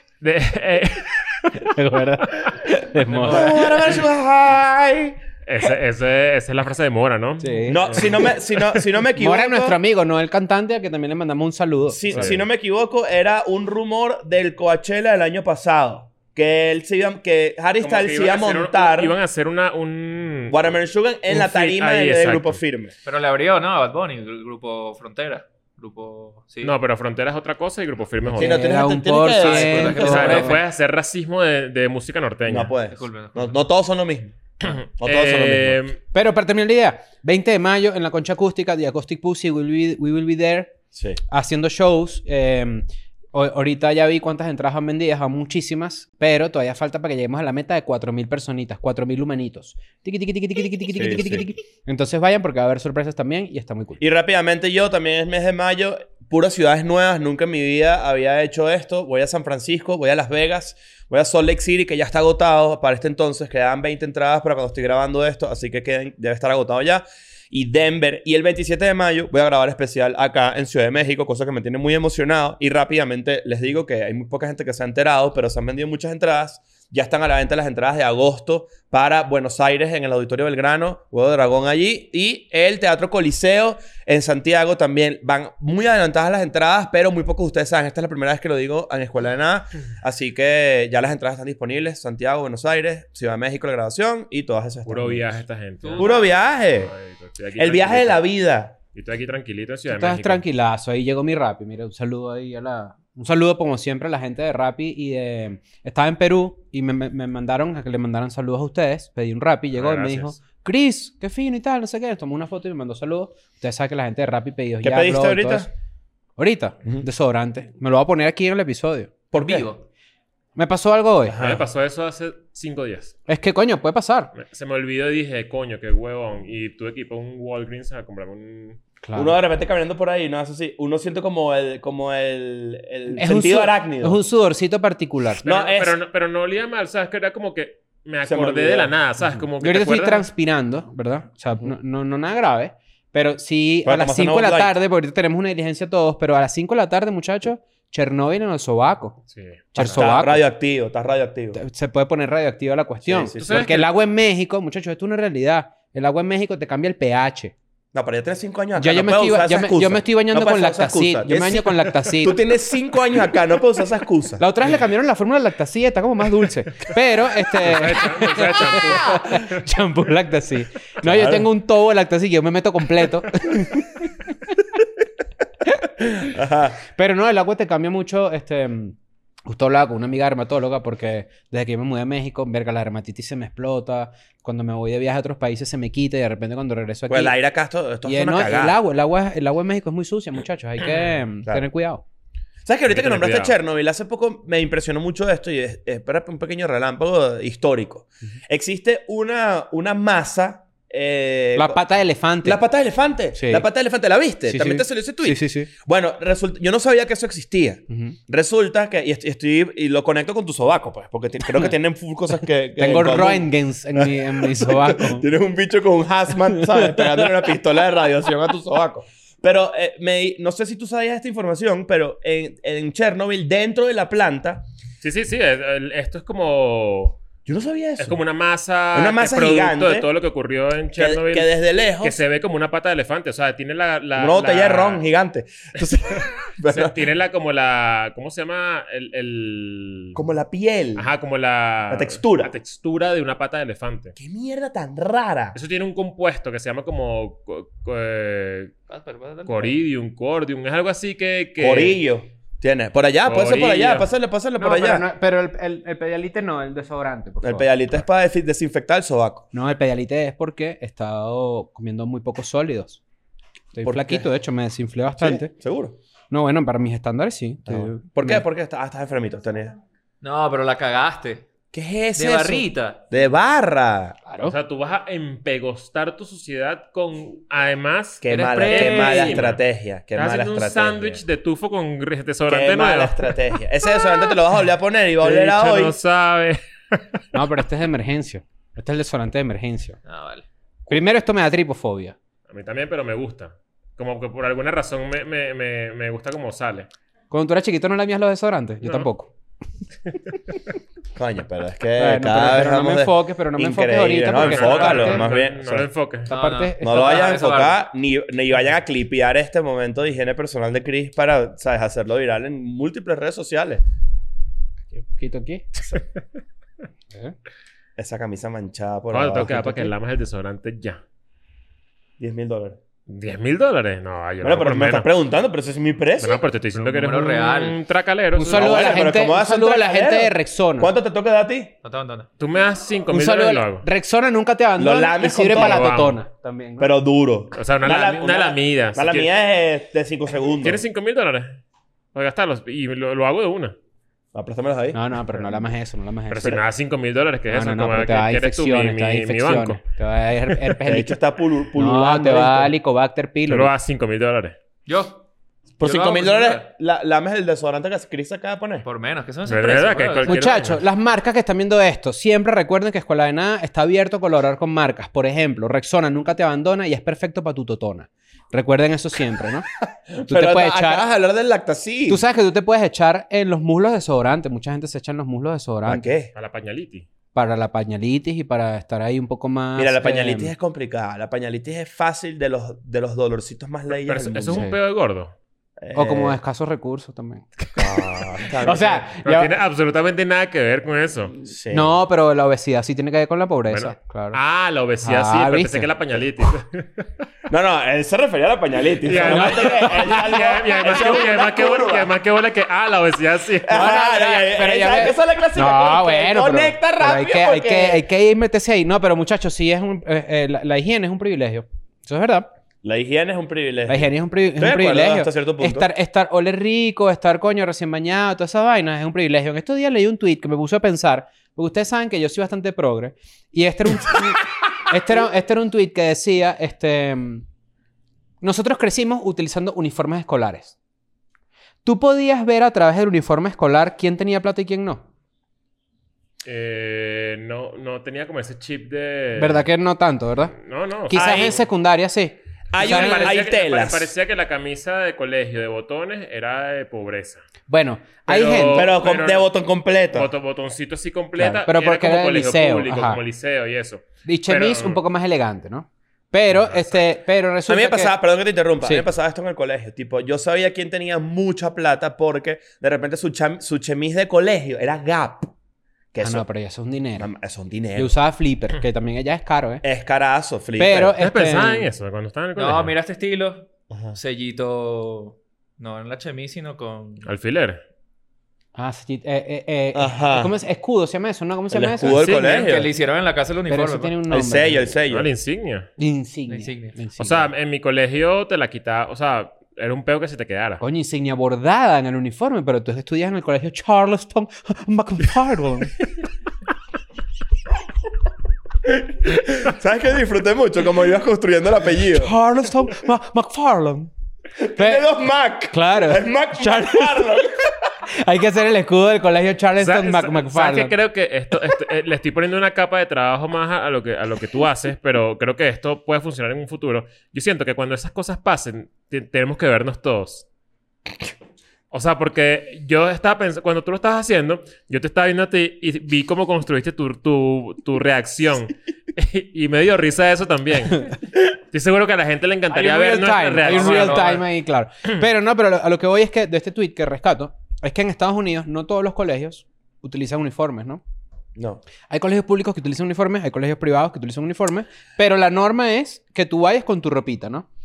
de- eh, ¿Te acuerdas? De moda. ese- ese- esa es la frase de Mora, ¿no? Sí. No, si no me, si no, si no me equivoco. Mora es nuestro amigo, no el cantante, al que también le mandamos un saludo. si, Sí. si no me equivoco, era un rumor del Coachella del año pasado. Que él se iba, que Harry Como que Styles se iba iban a hacer un- montar iban a hacer una... Un... Watermelon Sugar en un la fit- tarima ahí, del- del exacto. grupo firme. Pero le abrió, ¿no? A Bad Bunny, el grupo Frontera. Grupo. Sí. No, pero Frontera es otra cosa y Grupo Firme es Sí, otra. no, tienes- Era un tienes por que- Ay, ciento. o sea, pero- no puedes hacer racismo de, de música norteña. No puedes. Disculpen, disculpen. No, no todos son lo mismo. No todos son lo mismo. Eh, Pero para terminar la idea, 20 de mayo en la concha acústica, The Acoustic Pussy, will be, We Will Be There. Sí. haciendo shows. eh, ho- ahorita ya vi cuántas entradas han vendidas, a muchísimas, pero todavía falta para que lleguemos a la meta de 4.000 personitas, 4.000 humanitos. Tiqui, tiqui, tiqui, tiqui, tiqui, tiqui, tiqui, Sí, tiqui, sí. tiqui. Entonces vayan porque va a haber sorpresas también y está muy cool. Y rápidamente yo, también es mes de mayo, puras ciudades nuevas, nunca en mi vida había hecho esto. Voy a San Francisco, voy a Las Vegas, voy a Salt Lake City, que ya está agotado para este entonces, quedan 20 entradas para cuando estoy grabando esto, así que queden- debe estar agotado ya. Y Denver. Y el 27 de mayo voy a grabar especial acá en Ciudad de México, cosa que me tiene muy emocionado. Y rápidamente les digo que hay muy poca gente que se ha enterado, pero se han vendido muchas entradas. Ya están a la venta las entradas de agosto para Buenos Aires en el Auditorio Belgrano, Huevo de Dragón allí y el Teatro Coliseo en Santiago también. Van muy adelantadas las entradas, pero muy pocos de ustedes saben. Esta es la primera vez que lo digo en Escuela de Nada. Así que ya las entradas están disponibles. Santiago, Buenos Aires, Ciudad de México, la grabación y todas esas. puro viaje esta gente. ¿no? Puro viaje. Marico, estoy aquí eh, El viaje de la tranquilito. vida. Y estoy aquí tranquilito en Tú Ciudad de Estás México. tranquilazo, ahí llegó mi Rappi. Mira, un saludo ahí a la... Un saludo como siempre a la gente de Rappi y de... Estaba en Perú y me, me- me mandaron, a que le mandaran saludos a ustedes. Pedí un Rappi, llegó Ah, y me dijo, gracias. Chris, qué fino y tal, no sé qué. Tomó una foto y me mandó saludos. Ustedes saben que la gente de Rappi pedidos ¿Qué ya, pediste Globo, ahorita? todo eso. Ahorita, Ujú. desodorante. Me lo voy a poner aquí en el episodio. ¿Por qué? vivo. Me pasó algo hoy. A mí me pasó eso hace cinco días. Es que, coño, puede pasar. Me- Se me olvidó y dije, coño, qué huevón. Y tuve que ir para un Walgreens a comprarme un... Uno de repente caminando por ahí, no es así. Uno siente como el, como el, el Es un sentido su- arácnido. Es un sudorcito particular. Pero No, es- pero, no, pero no olía mal, ¿sabes? Que era como que me Se me acordé olvidó. de la nada, ¿sabes? Como que Yo ahorita te estoy acuerdas- transpirando, ¿verdad? O sea, no, no, no nada grave. Pero sí, Bueno, a las tomaste 5 de la Novolight. tarde, porque ahorita tenemos una diligencia todos, pero a las 5 de la tarde, muchachos, Chernóbil en el sobaco. Sí. Estás Chersobaco. radioactivo, estás radioactivo. Se puede poner radioactiva la cuestión. Sí, sí, sí. Porque ¿Sabes el qué? agua en México, muchachos, esto es una realidad. El agua en México te cambia el pH. No, pero ya tienes cinco años acá. Ya Ah, no yo, me puedes estoy, usar esa yo, me, excusa. yo me estoy bañando No con puedes usar esa lactacid. excusa. Yo me baño con lactacid. Tú tienes cinco años acá, no puedes usar esa excusa. La otra vez le cambiaron la fórmula lactacida, está como más dulce. Pero, este. Champú lactacid. No, yo Claro. tengo un tobo de lactacid que yo me meto completo. Ajá. Pero no, el agua te cambia mucho. Este, mm, justo hablaba con una amiga dermatóloga porque desde que yo me mudé a México, verga, la dermatitis se me explota. Cuando me voy de viaje a otros países se me quita y de repente cuando regreso aquí. Pues el aire acá, esto, esto y es el, una no, el cagada. agua, el agua, el agua en México es muy sucia, muchachos. Hay que mm, Claro. tener cuidado. ¿Sabes que ahorita que Hay que tener nombraste cuidado. Chernobyl, hace poco me impresionó mucho esto y es, es para un pequeño relámpago histórico. Existe una, una masa. eh, La pata de elefante. la pata de elefante. Sí. La pata de elefante, ¿la viste? Sí, También sí. te salió ese tweet. Sí, sí, sí. Bueno, resulta- yo no sabía que eso existía. Ujú. Resulta que, y, est- y estoy, y lo conecto con tu sobaco, pues, porque ti- creo que tienen full cosas que. que Tengo en común. Roentgens en mi, en mi sobaco. Tienes un bicho con un hazmat, ¿sabes? Pegándole una pistola de radiación a tu sobaco. Pero eh, me di- no sé si tú sabías esta información, pero en, en Chernobyl, dentro de la planta, Sí, sí, sí. es- el- Esto es como... yo no sabía eso. Es como una masa... Una masa es producto gigante de todo lo que ocurrió en que, Chernobyl. que Que, desde lejos, se ve como una pata de elefante. O sea, tiene la... la una botella la- de ron gigante. Entonces, se- pero- tiene la como la... ¿Cómo se llama? El... el- como la piel. Ajá, como la... La textura. La textura de una pata de elefante. ¡Qué mierda tan rara! Eso tiene un compuesto que se llama como... co- co- eh, Ah, pero- coridium, cordium. Es algo así que... que Corillo. Tienes. Por allá, puede ser por allá, Orilla. pásale, pásale por pero, allá. no- pero el, el, el pedialite no, el desodorante, por el favor. pedalito es para desin- desinfectar el sobaco. No, el pedialite es porque he estado comiendo muy pocos sólidos. Estoy ¿Por flaquito, qué? de hecho, me desinflé Sí, bastante. ¿Seguro? No, bueno, para mis estándares sí. Ah, bueno. Estoy- ¿Por qué? me- ¿Por qué? Está- Ah, estás enfermito. tenés- No, pero la cagaste. ¿Qué es De eso? barrita. De barra. Claro. O sea, tú vas a empegostar tu suciedad con, además... Qué Eres mala, qué prima. mala estrategia. Qué Estás mala haciendo un estrategia. sándwich de tufo con gre- Qué desodorante nuevo. mala estrategia. Ese desodorante te lo vas a volver a poner y va a Este volver a bicho hoy. no sabe. No, pero este es de emergencia. Este es el desodorante de emergencia. No, vale. Primero, esto me da tripofobia. A mí también, pero me gusta. Como que por alguna razón me, me, me, me gusta como sale. Cuando tú eras chiquito no lamías los desodorantes. Yo No. tampoco. Coño, pero es que Bueno, pero, Eh, cada pero vez no me vamos de- enfoques, pero no me enfoques Increíble, ahorita. no, porque esta enfócalo, parte- más no, bien, no o sea, lo enfoques. Esta No, parte, no. esta No lo vayan a Eso enfocar ni, ni vayan a clipear este momento de higiene personal de Chris para ¿sabes? hacerlo viral en múltiples redes sociales. Quito aquí. ¿Eh? Esa camisa manchada por Ahora te tengo abajo, que dar para que ¿tú? lamas el desodorante ya. 10 mil dólares. ¿10 mil dólares? No, yo Bueno, no por pero me estás menos. preguntando, pero ese es mi precio. Bueno, pero te estoy diciendo que Pero eres un un, número real. tracalero. Un saludo bueno, a la pero gente, ¿cómo un vas a saludo a la entrar gente de primero? Rexona. ¿Cuánto te toca de a ti? No te abandones. Tú me das 5 Un mil saludo. dólares a y lo la- hago. Rexona nunca te abandona y lames sirve con para todo. la totona. También. ¿no? Pero duro. O sea, una, Una la- lami- una- una lamida. La Si quieres- mía es de 5 segundos. ¿Tienes 5 mil dólares? Voy a gastarlos. Y lo, lo hago de una. Ah, préstamelos ahí. No, no, pero no lamas eso, no lamas Pero eso. si me das 5 mil dólares, ¿qué es no, eso? no, no, Como pero te que- va a que eres tú, mi- infecciones, te va a mi- mi banco. infecciones. Te va a her- herpes De hecho, helícola. está pulu- pululando. No, te va a ¿viste? Helicobacter Tú lo pylori. das 5 mil dólares. Yo. Por Yo 5 lo mil hago por dólares, celular. la- lames el desodorante que Chris acaba de poner. Por menos, que son ¿Verdad sorpresas, que brother. cualquier- Muchachos, las marcas que están viendo esto, siempre recuerden que Escuela de Nada está abierto a colaborar con marcas. Por ejemplo, Rexona nunca te abandona y es perfecto para tu totona. Recuerden eso siempre, ¿no? Tú Pero te puedes a- acabas echar. de hablar del lactacid. Tú sabes que tú te puedes echar en los muslos desodorante. Mucha gente se echa en los muslos ¿Para desodorante. qué? A la pañaliti. Para la pañalitis y para estar ahí un poco más. Mira, la eh, pañalitis es complicada. La pañalitis es fácil de los, de los dolorcitos más leyes. Pero eso, del eso es mundo. un pedo de gordo. O como de Eh, escasos recursos también. ah, está O sea, No ya- tiene absolutamente nada que ver con eso. bien. Sí. no, pero la obesidad sí tiene que ver con la pobreza. Bueno, claro. Ah, la obesidad sí, Ah, pero ¿viste? pensé que la pañalitis. No, no, él se refería a la pañalitis. Y Nada además- más que él y salió- además él que- salió y además una que bola- curva. y además que bola que. Ah, la obesidad sí. Ajá, Bueno, ya- ya- pero ya ¿sabes ve- que esa es la clásica No, que- que bueno, pero- conecta pero hay rápido que, hay, que, porque- hay que ir meterse ahí. No, pero muchachos, sí es un, eh, eh, la, la higiene es un privilegio. Eso es verdad. La higiene es un privilegio. La higiene es un, privi- es Estoy un de acuerdo privilegio. pues, hasta cierto punto. Estar, estar oler rico, estar coño recién bañado, todas esas vainas es un privilegio. En estos días leí un tweet que me puso a pensar, porque ustedes saben que yo soy bastante progre, y este era un, este era, este era un tweet que decía, este, nosotros crecimos utilizando uniformes escolares. Tú podías ver a través del uniforme escolar quién tenía plata y quién no. Eh, no, no tenía como ese chip de. ¿Verdad que no tanto, verdad? No, no. Quizás Hay- en secundaria sí. Hay, Quizás un- en- Parecía hay que- telas. Parecía que la camisa de colegio de botones era de pobreza. Bueno, hay Pero- gente. Pero, con- Pero- de botón completo. Boto- botoncito así completa. Claro, pero era porque como era de colegio liceo, público, ajá. como liceo y eso. Y chemis pero- un poco más elegante, ¿no? Pero, este, pero resulta A mí me que- pasaba, perdón que te interrumpa, Sí. a mí me pasaba esto en el colegio. Tipo, yo sabía quién tenía mucha plata porque de repente su, cham- su chemis de colegio era Gap. Que Ah, eso, no, pero ya eso es un dinero. mam- eso es un Yo dinero. usaba flipper, que también ella es caro, ¿eh? Es carazo, flip. Pero- ¿Ustedes Este- pensaban en ¿eh? eso cuando estaban en el colegio? No, mira este estilo. Ajá. Sellito. No en la chemise, sino con. Alfiler. Ah, sí, eh, eh, eh, Ajá. ¿Cómo es? Escudo, se llama eso, ¿no? ¿Cómo se El llama eso? escudo del Insignia, Que le colegio. hicieron en la casa el Pero uniforme. eso tiene pues. un nombre. El sello, el sello. No, la insignia. Insignia. La insignia. O sea, en mi colegio te la quitaba. O sea, era un peo que se te quedara. Coño, insignia bordada en el uniforme, pero tú estudias en el colegio Charleston McFarland. ¿Sabes qué disfruté mucho? Como ibas construyendo el apellido. Charleston Ma- McFarland. Tiene Pero- dos Mac. claro. Es Mac Char- Carlos. Hay que hacer el escudo del colegio Charleston ¿Sabes- Mac- sabes- ¿Sabes McFarland. que creo que esto, esto- eh, le estoy poniendo una capa de trabajo más a, a lo que, a lo que tú haces, pero creo que esto puede funcionar en un futuro. Yo siento que cuando esas cosas pasen, te- tenemos que vernos todos. O sea, porque yo estaba pensando, cuando tú lo estabas haciendo, yo te estaba viendo a ti y vi cómo construiste tu, tu, tu reacción. y me dio risa eso también. Estoy seguro que a la gente le Hay encantaría un ver real nuestra time, hay un reacción. real ¿no? time ahí, claro. Pero no, pero lo- a lo que voy es que de este tweet que rescato, es que en Estados Unidos no todos los colegios utilizan uniformes, ¿no? No. Hay colegios públicos que utilizan uniformes, hay colegios privados que utilizan uniformes, pero la norma es que tú vayas con tu ropita, ¿no?